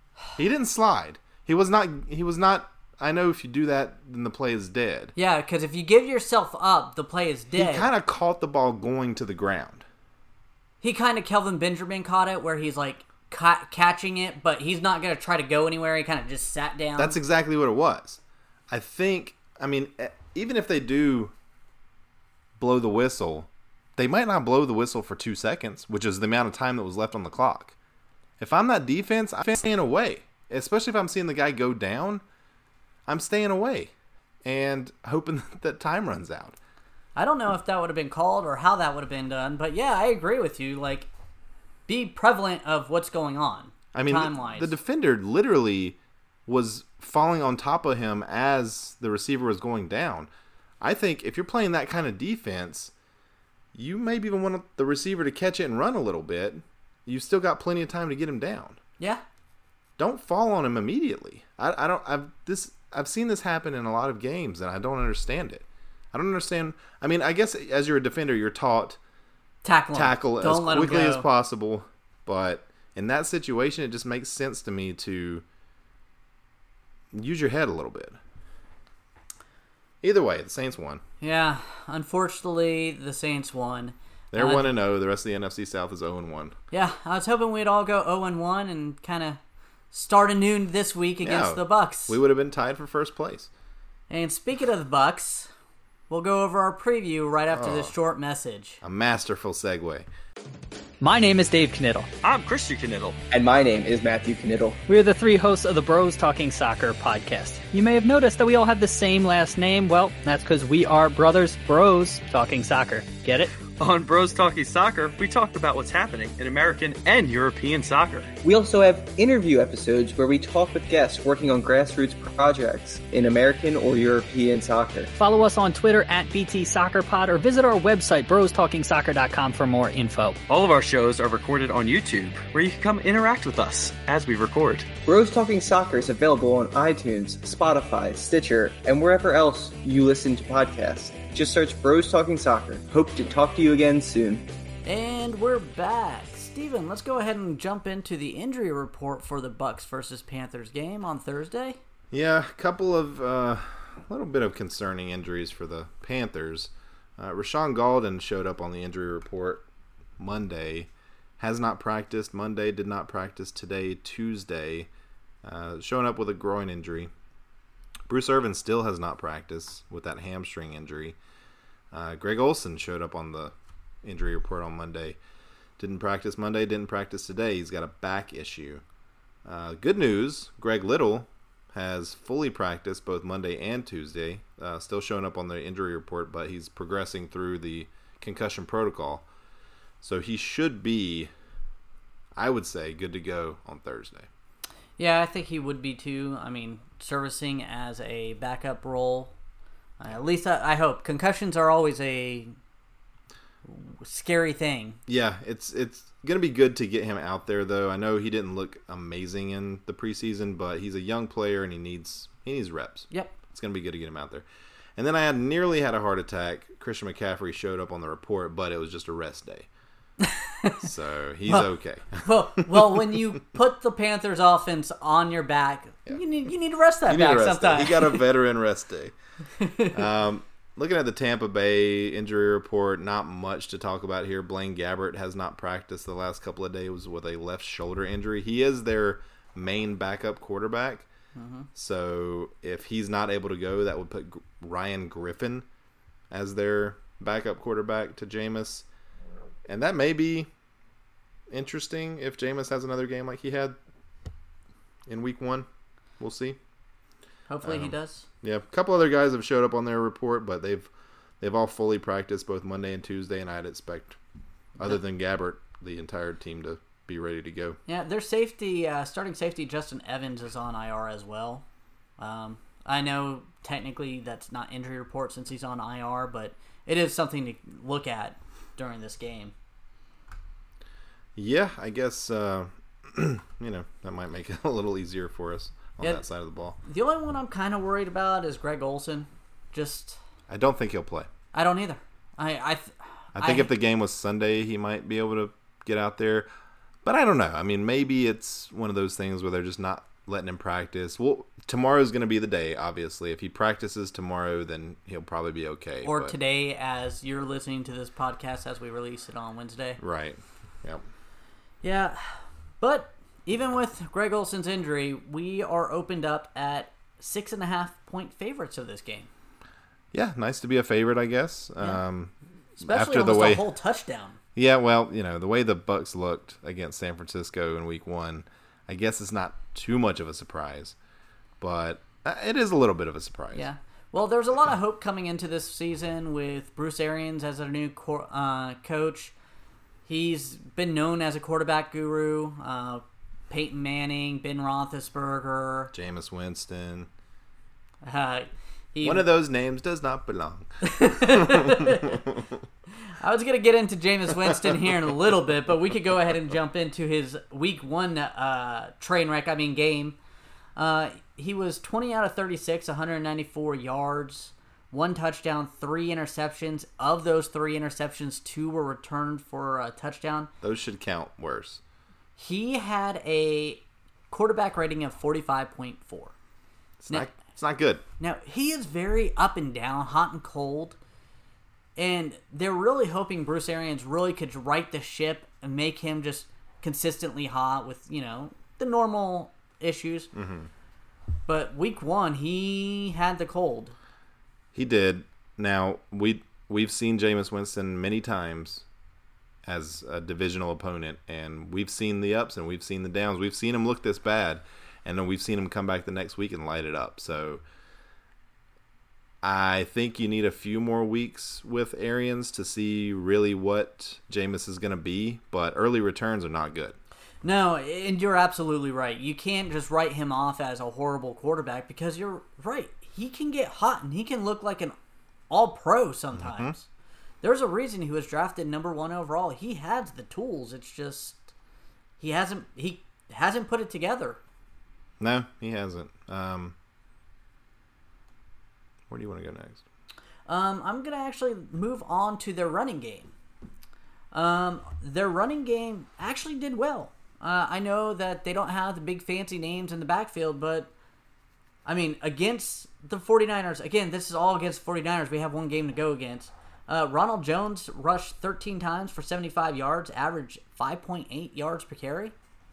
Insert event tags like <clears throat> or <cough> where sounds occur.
He didn't slide. He was not. He was not. I know if you do that, then the play is dead. Yeah, because if you give yourself up, the play is dead. He kind of caught the ball going to the ground. he kind of Kelvin Benjamin caught it, where he's like ca- catching it, but he's not going to try to go anywhere. He kind of just sat down. That's exactly what it was. I think. I mean, even if they do blow the whistle, they might not blow the whistle for two seconds, which is the amount of time that was left on the clock. If I'm that defense, I'm staying away. Especially if I'm seeing the guy go down, I'm staying away and <laughs> hoping that time runs out. I don't know if that would have been called or how that would have been done, but yeah, I agree with you. Like, be prevalent of what's going on. I mean, time the, wise, the defender literally was falling on top of him as the receiver was going down. I think if you're playing that kind of defense, you maybe even want the receiver to catch it and run a little bit. You've still got plenty of time to get him down. yeah, Don't fall on him immediately. I, I don't. I've this. I've seen this happen in a lot of games, and I don't understand it. I don't understand. I mean, I guess as you're a defender, you're taught tackle, tackle as quickly as possible. But in that situation, it just makes sense to me to use your head a little bit. Either way, the Saints won. Yeah, unfortunately, the Saints won. They're one and zero. The rest of the NFC South is zero and one. Yeah, I was hoping we'd all go 0 and 1 and kind of start a anew this week against Yeah, the Bucks. We would have been tied for first place. And speaking of the Bucks, we'll go over our preview right after this Oh. short message. A masterful segue. My name is Dave Knittel. I'm Christian Knittel. And my name is Matthew Knittel. We are the three hosts of the Bros Talking Soccer podcast. You may have noticed that we all have the same last name. Well, that's because we are brothers, bros, talking soccer. Get it? On Bros Talking Soccer, we talked about what's happening in American and European soccer. We also have interview episodes where we talk with guests working on grassroots projects in American or European soccer. Follow us on Twitter at BT Soccer Pod or visit our website, brostalkingsoccer.com, for more info. All of our shows are recorded on YouTube, where you can come interact with us as we record. Bros Talking Soccer is available on iTunes, Spotify, Stitcher, and wherever else you listen to podcasts. Just search Bros Talking Soccer. Hope to talk to you again soon. And we're back. Steven, let's go ahead and jump into the injury report for the Bucks versus Panthers game on Thursday. Yeah, a couple of uh, a little bit of concerning injuries for the Panthers. Uh, Rashaan Gaulden showed up on the injury report Monday. Has not practiced Monday. Did not practice today, Tuesday. Uh, showing up with a groin injury. Bruce Irvin still has not practiced with that hamstring injury. Uh, Greg Olsen showed up on the injury report on Monday. Didn't practice Monday. Didn't practice today. He's got a back issue. Uh, good news: Greg Little has fully practiced both Monday and Tuesday. Uh, still showing up on the injury report, but he's progressing through the concussion protocol. So he should be, I would say, good to go on Thursday. Yeah, I think he would be too. I mean, servicing as a backup role. Uh, at least I, I hope. Concussions are always a scary thing. Yeah, it's it's gonna be good to get him out there though. I know he didn't look amazing in the preseason, but he's a young player and he needs he needs reps. Yep. It's gonna be good to get him out there. And then I had nearly had a heart attack. Christian McCaffrey showed up on the report, but it was just a rest day. So he's okay. <laughs> Well, well, when you put the Panthers offense on your back, you need you need to rest that You back sometimes. He got a veteran rest day. <laughs> Um, looking at the Tampa Bay injury report, not much to talk about here. Blaine Gabbert has not practiced the last couple of days with a left shoulder injury. He is their main backup quarterback. So if he's not able to go, that would put Ryan Griffin as their backup quarterback to Jameis. And that may be interesting if Jameis has another game like he had in week one. We'll see. Hopefully Um, he does. Yeah, a couple other guys have showed up on their report, but they've they've all fully practiced both Monday and Tuesday, and I'd expect, other than Gabbert, the entire team to be ready to go. Yeah, their safety, uh, starting safety, Justin Evans is on IR as well. Um, I know technically that's not injury report since he's on IR, but it is something to look at during this game. Yeah, I guess uh, <clears throat> you know that might make <laughs> it a little easier for us on Yeah. that side of the ball. The only one I'm kind of worried about is Greg Olsen. Just I don't think he'll play. I don't either. I I th- I think if the game was Sunday, he might be able to get out there, but I don't know. I mean, maybe it's one of those things where they're just not letting him practice. Well, tomorrow's going to be the day. Obviously, if he practices tomorrow, then he'll probably be okay. or but- today as you're listening to this podcast as we release it on Wednesday. right? Yep. Yeah, but even with Greg Olsen's injury, we are opened up at six and a half point favorites of this game. Yeah, nice to be a favorite, I guess. Um, Especially after the way, a whole touchdown. yeah, well, you know the way the Bucks looked against San Francisco in Week One, I guess it's not too much of a surprise, but uh, it is a little bit of a surprise. Yeah. Well, there's a lot of hope coming into this season with Bruce Arians as our new co- uh, coach. He's been known as a quarterback guru. Uh, Peyton Manning, Ben Roethlisberger. Jameis Winston. Uh, he, One of those names does not belong. <laughs> <laughs> I was going to get into Jameis Winston here in a little bit, but we could go ahead and jump into his week one uh, train wreck, I mean, game. Uh, he was 20 out of 36, 194 yards, one touchdown, three interceptions. Of those three interceptions, two were returned for a touchdown. Those should count worse. He had a quarterback rating of 45.4. It's Now- not. It's not good. Now, he is very up and down, hot and cold. And they're really hoping Bruce Arians really could right the ship and make him just consistently hot with, you know, the normal issues. Mm-hmm. But week one, he had the cold. He did. Now we we've seen Jameis Winston many times as a divisional opponent, and we've seen the ups and we've seen the downs. We've seen him look this bad, and then we've seen him come back the next week and light it up. So I think you need a few more weeks with Arians to see really what Jameis is going to be, but early returns are not good. No, and you're absolutely right. You can't just write him off as a horrible quarterback because you're right. He can get hot and he can look like an all pro sometimes. Mm-hmm. There's a reason he was drafted number one overall. He has the tools. It's just he hasn't he hasn't put it together. No, he hasn't. Um, where do you want to go next? Um, I'm gonna actually move on to their running game. Um, their running game actually did well. Uh, I know that they don't have the big fancy names in the backfield, but I mean, against the 49ers, again, this is all against 49ers. We have one game to go against. Uh, Ronald Jones rushed 13 times for 75 yards, average 5.8 yards per carry.